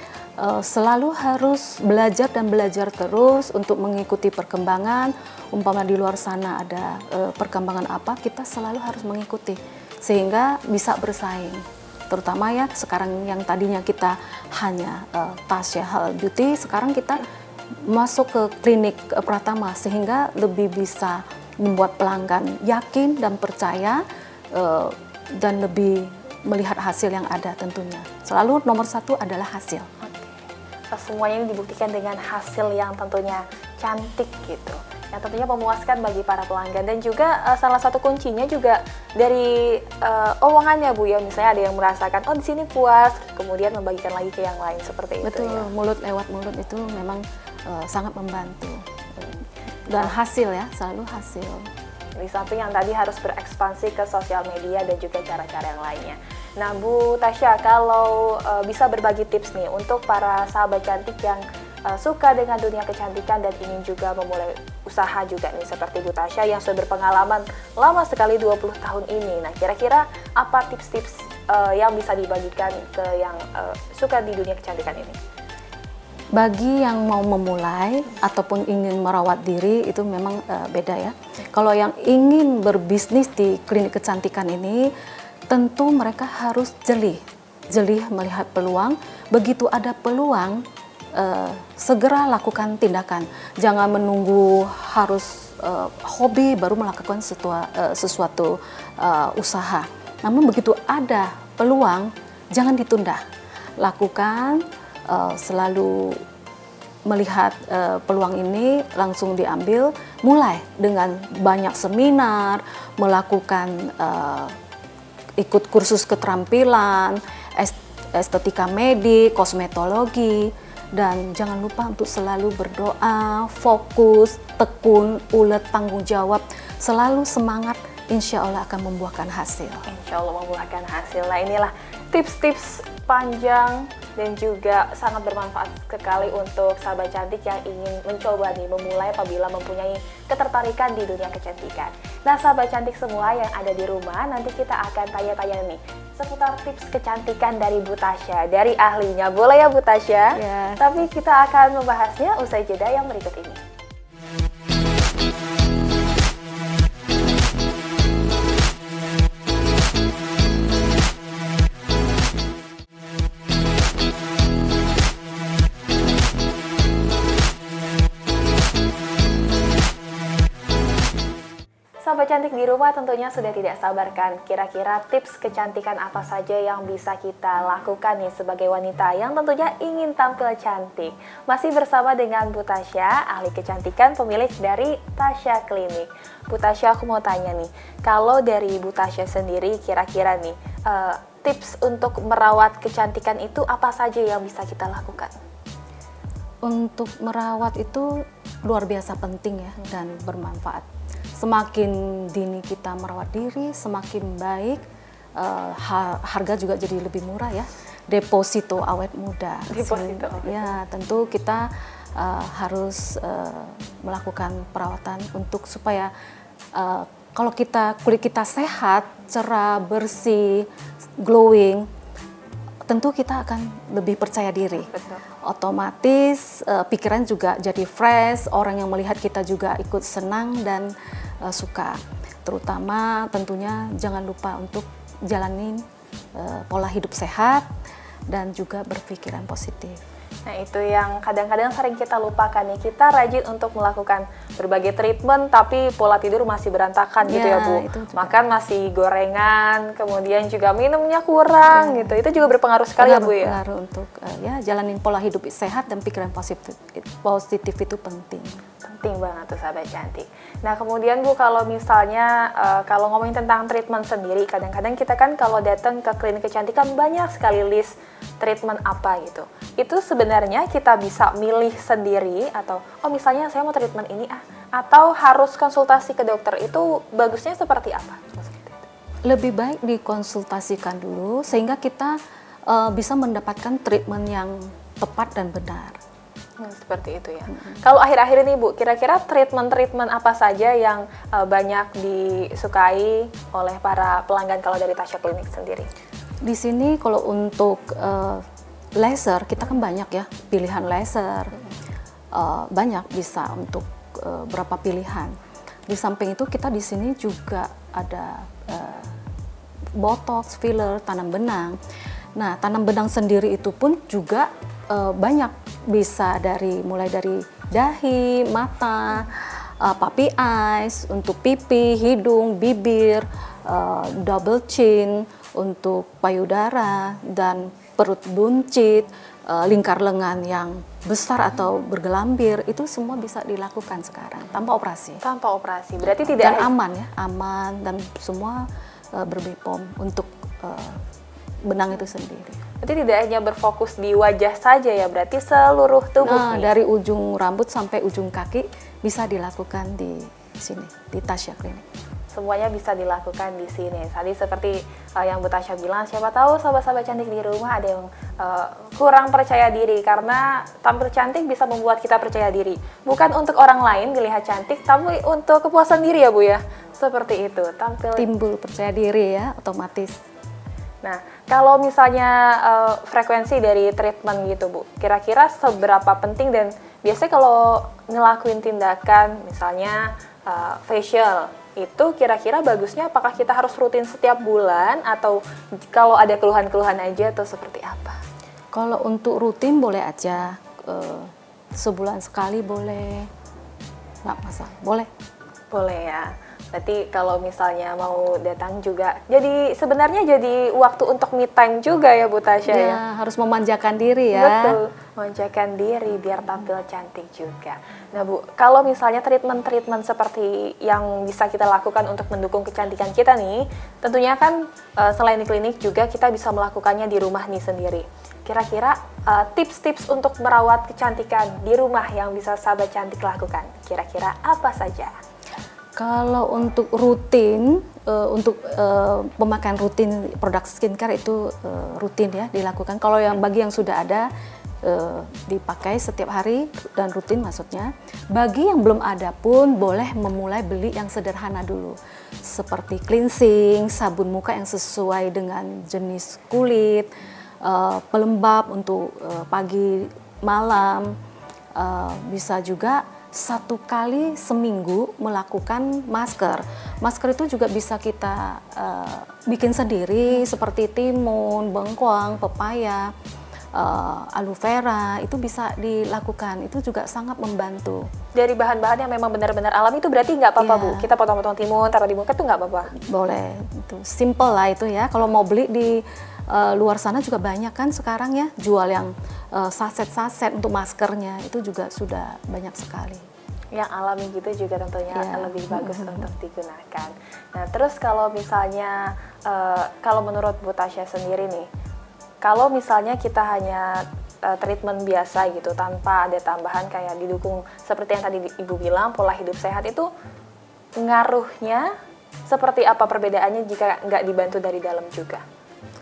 Eh, selalu harus belajar dan belajar terus untuk mengikuti perkembangan. Umpama di luar sana ada perkembangan apa, kita selalu harus mengikuti sehingga bisa bersaing. Terutama ya sekarang yang tadinya kita hanya eh, Tasya Hal Beauty, sekarang kita masuk ke klinik Pratama sehingga lebih bisa membuat pelanggan yakin dan percaya uh, dan lebih melihat hasil yang ada tentunya. Selalu nomor satu adalah hasil. Semuanya ini dibuktikan dengan hasil yang tentunya cantik gitu yang tentunya memuaskan bagi para pelanggan dan juga uh, salah satu kuncinya juga dari uh, omongannya Bu ya misalnya ada yang merasakan oh di sini puas kemudian membagikan lagi ke yang lain seperti Betul, itu ya. mulut lewat mulut itu memang uh, sangat membantu dan hasil ya selalu hasil. Di samping yang tadi harus berekspansi ke sosial media dan juga cara-cara yang lainnya. Nah Bu Tasya kalau uh, bisa berbagi tips nih untuk para sahabat cantik yang uh, suka dengan dunia kecantikan dan ingin juga memulai usaha juga nih seperti Bu Tasya yang sudah berpengalaman lama sekali 20 tahun ini. Nah, kira-kira apa tips-tips uh, yang bisa dibagikan ke yang uh, suka di dunia kecantikan ini? Bagi yang mau memulai ataupun ingin merawat diri itu memang uh, beda ya. Kalau yang ingin berbisnis di klinik kecantikan ini tentu mereka harus jeli, jeli melihat peluang. Begitu ada peluang uh, segera lakukan tindakan. Jangan menunggu harus uh, hobi baru melakukan setua, uh, sesuatu uh, usaha. Namun begitu ada peluang, jangan ditunda. Lakukan uh, selalu melihat uh, peluang ini langsung diambil, mulai dengan banyak seminar, melakukan uh, ikut kursus keterampilan, estetika medik, kosmetologi, dan jangan lupa untuk selalu berdoa, fokus, tekun, ulet, tanggung jawab, selalu semangat, insya Allah akan membuahkan hasil. Insya Allah membuahkan hasil. Nah inilah tips-tips panjang dan juga sangat bermanfaat sekali untuk sahabat cantik yang ingin mencoba nih memulai apabila mempunyai ketertarikan di dunia kecantikan. Nah sahabat cantik semua yang ada di rumah nanti kita akan tanya-tanya nih seputar tips kecantikan dari Bu Tasya, dari ahlinya. Boleh ya Bu Tasya? Ya. Tapi kita akan membahasnya usai jeda yang berikut ini. Cantik di rumah tentunya sudah tidak sabarkan kira-kira tips kecantikan apa saja yang bisa kita lakukan nih sebagai wanita yang tentunya ingin tampil cantik. Masih bersama dengan Bu Tasya, ahli kecantikan pemilik dari Tasya Klinik. Bu Tasya aku mau tanya nih, kalau dari Bu Tasya sendiri kira-kira nih uh, tips untuk merawat kecantikan itu apa saja yang bisa kita lakukan? Untuk merawat itu luar biasa penting ya dan bermanfaat semakin dini kita merawat diri, semakin baik, uh, harga juga jadi lebih murah ya. Deposito awet muda. Deposito. ya, tentu kita uh, harus uh, melakukan perawatan untuk supaya uh, kalau kita kulit kita sehat, cerah, bersih, glowing, tentu kita akan lebih percaya diri. Betul. Otomatis uh, pikiran juga jadi fresh, orang yang melihat kita juga ikut senang dan uh, suka. Terutama tentunya jangan lupa untuk jalanin uh, pola hidup sehat dan juga berpikiran positif. Nah itu yang kadang-kadang sering kita lupakan nih, kita rajin untuk melakukan berbagai treatment tapi pola tidur masih berantakan ya, gitu ya Bu. Makan masih gorengan, kemudian juga minumnya kurang ya. gitu. Itu juga berpengaruh sekali pengaruh, ya Bu ya. Pengaruh untuk uh, ya jalanin pola hidup sehat dan pikiran positif positif itu penting penting banget tuh sahabat cantik. Nah kemudian Bu kalau misalnya uh, kalau ngomongin tentang treatment sendiri, kadang-kadang kita kan kalau datang ke klinik kecantikan banyak sekali list treatment apa gitu. Itu sebenarnya kita bisa milih sendiri atau oh misalnya saya mau treatment ini ah atau harus konsultasi ke dokter itu bagusnya seperti apa? Lebih baik dikonsultasikan dulu sehingga kita uh, bisa mendapatkan treatment yang tepat dan benar. Hmm, seperti itu ya. Hmm. Kalau akhir-akhir ini Bu, kira-kira treatment-treatment apa saja yang uh, banyak disukai oleh para pelanggan kalau dari Tasya Klinik sendiri? Di sini kalau untuk uh, laser kita kan banyak ya pilihan laser, uh, banyak bisa untuk uh, berapa pilihan. Di samping itu kita di sini juga ada uh, botox, filler, tanam benang. Nah, tanam benang sendiri itu pun juga uh, banyak bisa dari mulai dari dahi, mata, uh, puppy eyes, untuk pipi, hidung, bibir, uh, double chin, untuk payudara dan perut buncit, uh, lingkar lengan yang besar atau bergelambir itu semua bisa dilakukan sekarang tanpa operasi. Tanpa operasi, berarti tidak dan aman ya, aman dan semua uh, berbepom untuk uh, benang itu sendiri. Berarti tidak hanya berfokus di wajah saja ya, berarti seluruh tubuh. Nah, nih. dari ujung rambut sampai ujung kaki bisa dilakukan di sini di Tasya Klinik semuanya bisa dilakukan di sini. Tadi seperti uh, yang Bu Tasya bilang, siapa tahu sahabat-sahabat cantik di rumah ada yang uh, kurang percaya diri karena tampil cantik bisa membuat kita percaya diri. Bukan untuk orang lain dilihat cantik, tapi untuk kepuasan diri ya Bu ya. Seperti itu, tampil timbul percaya diri ya otomatis. Nah, kalau misalnya uh, frekuensi dari treatment gitu Bu, kira-kira seberapa penting dan biasanya kalau ngelakuin tindakan misalnya uh, facial itu kira-kira bagusnya apakah kita harus rutin setiap bulan atau kalau ada keluhan-keluhan aja atau seperti apa? Kalau untuk rutin boleh aja e, sebulan sekali boleh nggak masalah boleh. Boleh ya. Berarti kalau misalnya mau datang juga, jadi sebenarnya jadi waktu untuk me time juga ya Bu Tasya ya? ya? harus memanjakan diri ya. Betul, memanjakan diri biar tampil cantik juga. Nah Bu, kalau misalnya treatment-treatment seperti yang bisa kita lakukan untuk mendukung kecantikan kita nih, tentunya kan uh, selain di klinik juga kita bisa melakukannya di rumah nih sendiri. Kira-kira uh, tips-tips untuk merawat kecantikan di rumah yang bisa sahabat cantik lakukan, kira-kira apa saja? Kalau untuk rutin, uh, untuk uh, pemakaian rutin produk skincare itu uh, rutin ya dilakukan. Kalau yang bagi yang sudah ada uh, dipakai setiap hari dan rutin maksudnya. Bagi yang belum ada pun boleh memulai beli yang sederhana dulu. Seperti cleansing, sabun muka yang sesuai dengan jenis kulit, uh, pelembab untuk uh, pagi malam, uh, bisa juga satu kali seminggu melakukan masker. Masker itu juga bisa kita uh, bikin sendiri seperti timun, bengkoang, pepaya, uh, aloe vera itu bisa dilakukan. Itu juga sangat membantu. Dari bahan-bahan yang memang benar-benar alami itu berarti nggak apa-apa yeah. bu? Kita potong-potong timun, taruh di muka itu nggak apa-apa? Boleh, itu simple lah itu ya. Kalau mau beli di uh, luar sana juga banyak kan sekarang ya jual yang Eh, saset-saset uh, untuk maskernya itu juga sudah banyak sekali. Yang alami gitu juga tentunya yeah. lebih bagus mm -hmm. untuk digunakan. Nah terus kalau misalnya uh, kalau menurut Bu Tasya sendiri nih, kalau misalnya kita hanya uh, treatment biasa gitu tanpa ada tambahan kayak didukung seperti yang tadi Ibu bilang pola hidup sehat itu ngaruhnya seperti apa perbedaannya jika nggak dibantu dari dalam juga?